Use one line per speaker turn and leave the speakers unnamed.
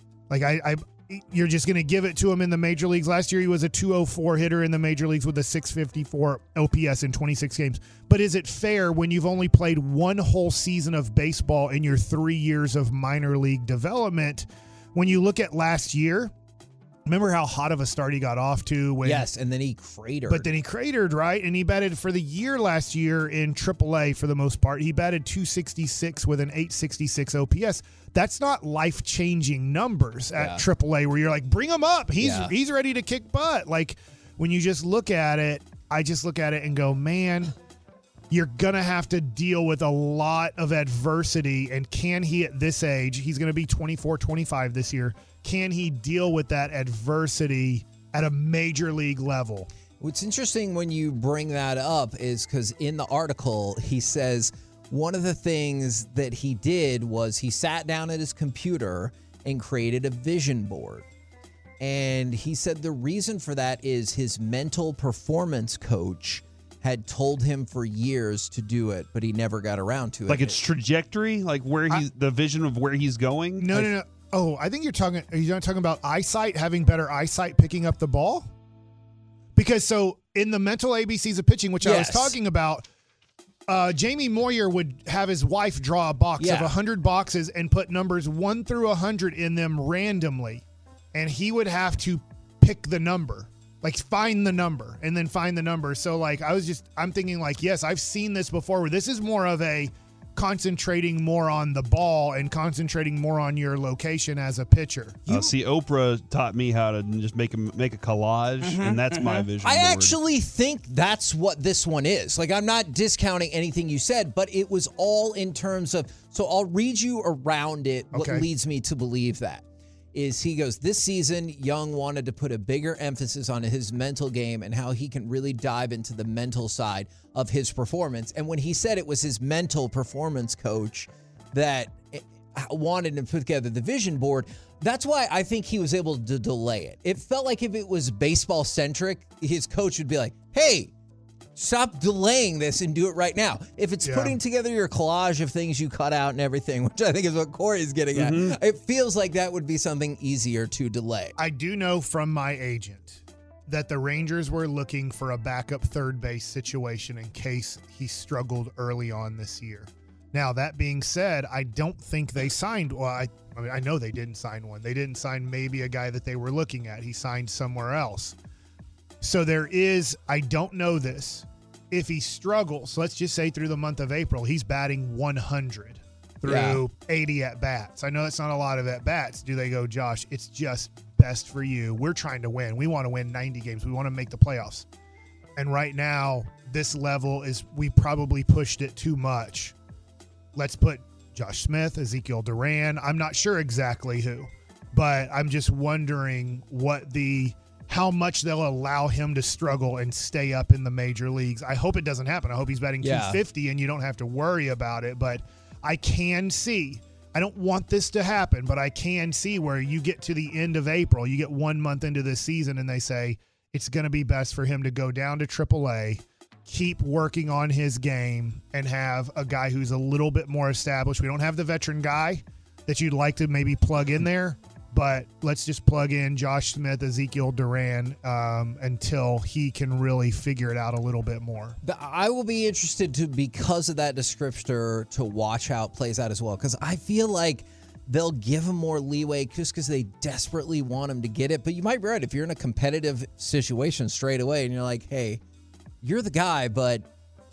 like I, I you're just going to give it to him in the major leagues. Last year, he was a 204 hitter in the major leagues with a 654 OPS in 26 games. But is it fair when you've only played one whole season of baseball in your three years of minor league development? When you look at last year, remember how hot of a start he got off to when
Yes. And then he cratered.
but then he cratered, right? And he batted for the year last year in AAA for the most part. He batted 266 with an 866 OPS. That's not life changing numbers at
Yeah.
AAA where you're like, bring him up. He's
Yeah.
he's ready to kick butt. Like when you just look at it, I just look at it and go, man, you're gonna have to deal with a lot of adversity and can he at this age he's gonna be 24 25 this year can he deal with that adversity at a major league level
What's interesting when you bring that up is because in the article, he says one of the things that he did was he sat down at his computer and created a vision board. And he said the reason for that is his mental performance coach had told him for years to do it, but he never got around to it.
Like its trajectory, like where he's the vision of where he's going.
No,
Like,
no, no. Oh, I think you're talking. Are you not talking about eyesight having better eyesight picking up the ball? Because so in the mental ABCs of pitching, which I was
Yes.
talking about, uh, Jamie Moyer would have his wife draw a box of
Yeah.
of hundred boxes and put numbers one through hundred in them randomly, and he would have to pick the number. Like find the number and then find the number. So like I was just I'm thinking like yes I've seen this before where this is more of a concentrating more on the ball and concentrating more on your location as a pitcher.
Uh, see, Oprah taught me how to just make a make a collage, and that's my vision.
Mm-hmm. I
board.
actually think that's what this one is. Like, I'm not discounting anything you said, but it was all in terms of. So I'll read you around it. What
Okay.
leads me to believe that is he goes, This season, Young wanted to put a bigger emphasis on his mental game and how he can really dive into the mental side of his performance. And when he said it was his mental performance coach that eh, wanted to put together the vision board. That's why I think he was able to delay it. It felt like if it was baseball centric, his coach would be like, hey, stop delaying this and do it right now. If it's
Yeah.
putting together your collage of things you cut out and everything, which I think is what Corey's getting at, it feels like that would be something easier to delay.
Mm-hmm. I do know from my agent that the Rangers were looking for a backup third base situation in case he struggled early on this year. Now, that being said, I don't think they signed. Well, I, I, mean, I know they didn't sign one. They didn't sign maybe a guy that they were looking at. He signed somewhere else. So there is, I don't know this. If he struggles, let's just say through the month of April, he's batting 100 through
Yeah.
80 at bats. I know that's not a lot of at bats. Do they go, Josh? It's just best for you. We're trying to win. We want to win 90 games. We want to make the playoffs. And right now, this level is we probably pushed it too much. Let's put Josh Smith, Ezekiel Duran. I'm not sure exactly who, but I'm just wondering what the how much they'll allow him to struggle and stay up in the major leagues. I hope it doesn't happen. I hope he's batting
Yeah.
250 and you don't have to worry about it, but I can see I don't want this to happen, but I can see where you get to the end of April, you get one month into this season, and they say it's going to be best for him to go down to AAA, keep working on his game, and have a guy who's a little bit more established. We don't have the veteran guy that you'd like to maybe plug in there, but let's just plug in Josh Smith, Ezekiel Duran um, until he can really figure it out a little bit more.
The- I will be interested to because of that descriptor to watch how it plays out as well because I feel like they'll give him more leeway just because they desperately want him to get it. But you might be right if you're in a competitive situation straight away and you're like, hey, you're the guy, but